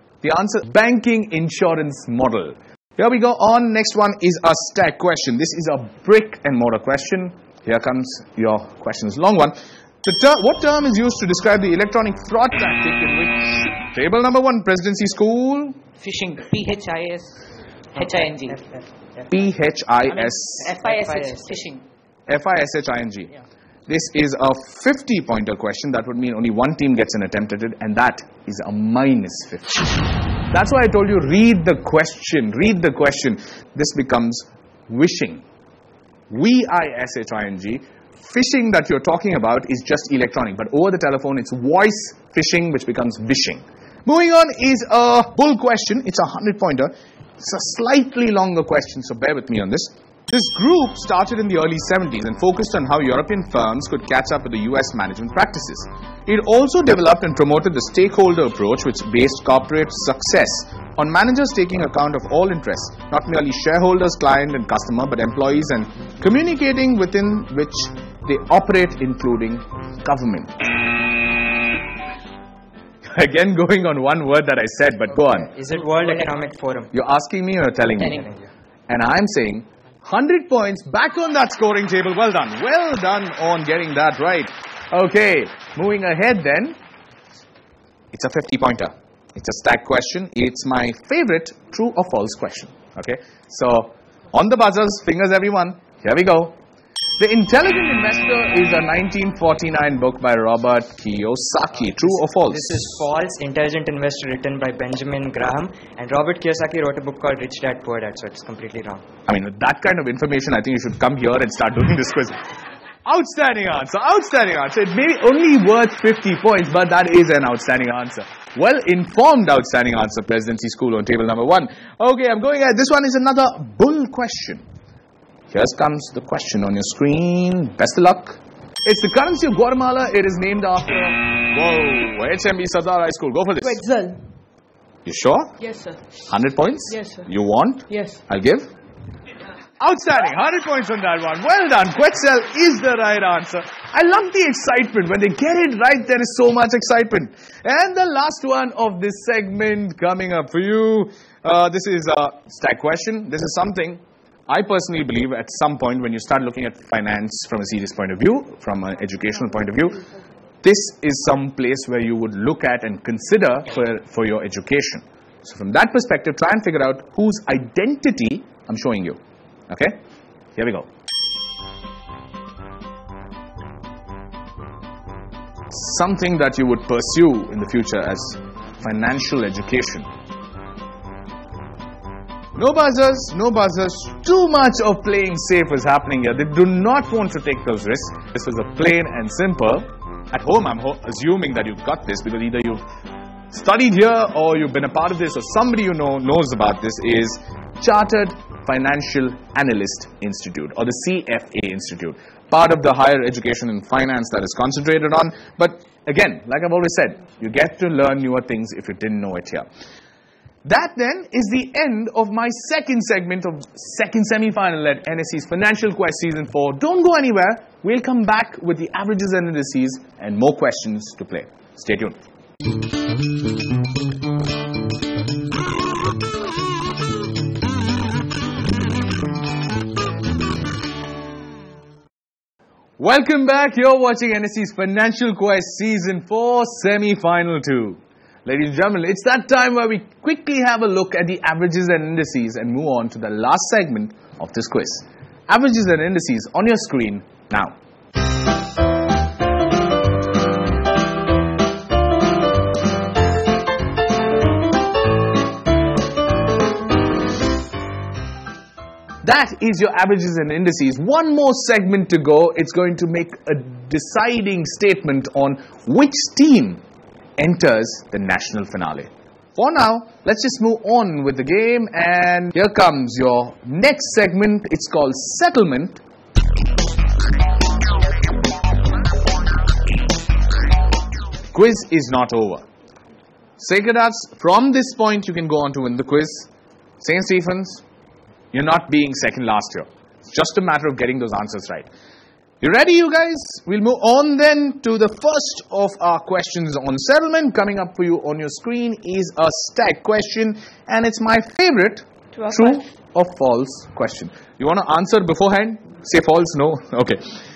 The answer, banking insurance model. Here we go on. Next one is a stag question. This is a brick and mortar question. Here comes your questions. Long one. The ter- what term is used to describe the electronic fraud tactic in which table number one, presidency school, phishing. P H I S H I N G. P H I S F I S H fishing. This is a 50 pointer question. That would mean only one team gets an attempt at it, and that is a minus 50. That's why I told you read the question. Read the question. This becomes vishing. V I S H I N G. Phishing that you're talking about is just electronic, but over the telephone it's voice phishing, which becomes vishing. Moving on is a bull question. It's a 100 pointer. It's a slightly longer question, so bear with me on this. This group started in the early 70s and focused on how European firms could catch up with the US management practices. It also developed and promoted the stakeholder approach, which based corporate success on managers taking account of all interests, not merely shareholders, client, and customer, but employees and communicating within which they operate, including government. Again, going on one word that I said, but go on. Is it World Economic Forum? You're asking me or you're telling me? Telling me. And I'm saying 100 points back on that scoring table. Well done. Well done on getting that right. Okay, moving ahead then. It's a 50 pointer. It's a stag question. It's my favorite true or false question. Okay, so on the buzzers, fingers everyone. Here we go. The Intelligent Investor is a 1949 book by Robert Kiyosaki. True or false? This is false. Intelligent Investor written by Benjamin Graham, and Robert Kiyosaki wrote a book called Rich Dad Poor Dad, so it's completely wrong. I mean, with that kind of information, I think you should come here and start doing this quiz. Outstanding answer, outstanding answer. It may be only worth 50 points, but that is an outstanding answer. Well informed, outstanding answer, Presidency School on table number one. Okay, I'm going ahead. This one is another bull question. Here comes the question on your screen. Best of luck. It's the currency of Guatemala. It is named after. Whoa, HMB Sardar High School. Go for this. Quetzal. You sure? Yes, sir. 100 points? Yes, sir. You want? Yes. I'll give. Outstanding. 100 points on that one. Well done. Quetzal is the right answer. I love the excitement. When they get it right, there is so much excitement. And the last one of this segment coming up for you. Uh, this is a stag question. This is something I personally believe at some point when you start looking at finance from a serious point of view, from an educational point of view, this is some place where you would look at and consider for, for your education. So from that perspective, try and figure out whose identity I'm showing you. Okay? Here we go. Something that you would pursue in the future as financial education. No buzzers, no buzzers. Too much of playing safe is happening here. They do not want to take those risks. This is a plain and simple. At home, I'm ho- assuming that you've got this because either you've studied here or you've been a part of this or somebody you know knows about this is Chartered Financial Analyst Institute or the CFA Institute. Part of the higher education and finance that is concentrated on. But again, like I've always said, you get to learn newer things if you didn't know it here. That then is the end of my second segment of second semi-final at NSE's Funancial Quest Season 4. Don't go anywhere. We'll come back with the averages and indices and more questions to play. Stay tuned. Welcome back. You're watching NSE's Funancial Quest Season 4 Semi-Final 2. Ladies and gentlemen, it's that time where we quickly have a look at the averages and indices and move on to the last segment of this quiz. Averages and indices on your screen now. That is your averages and indices. One more segment to go. It's going to make a deciding statement on which team enters the national finale. For now, let's just move on with the game. And here comes your next segment. It's called Settlement. Quiz is not over. Sekadats, from this point, you can go on to win the quiz. St. Stephens, you're not being second last year. It's just a matter of getting those answers right. You ready, you guys? We'll move on then to the first of our questions on settlement. Coming up for you on your screen is a stag question, and it's my favorite true question. or false question. You want to answer beforehand? Say false, no? Okay.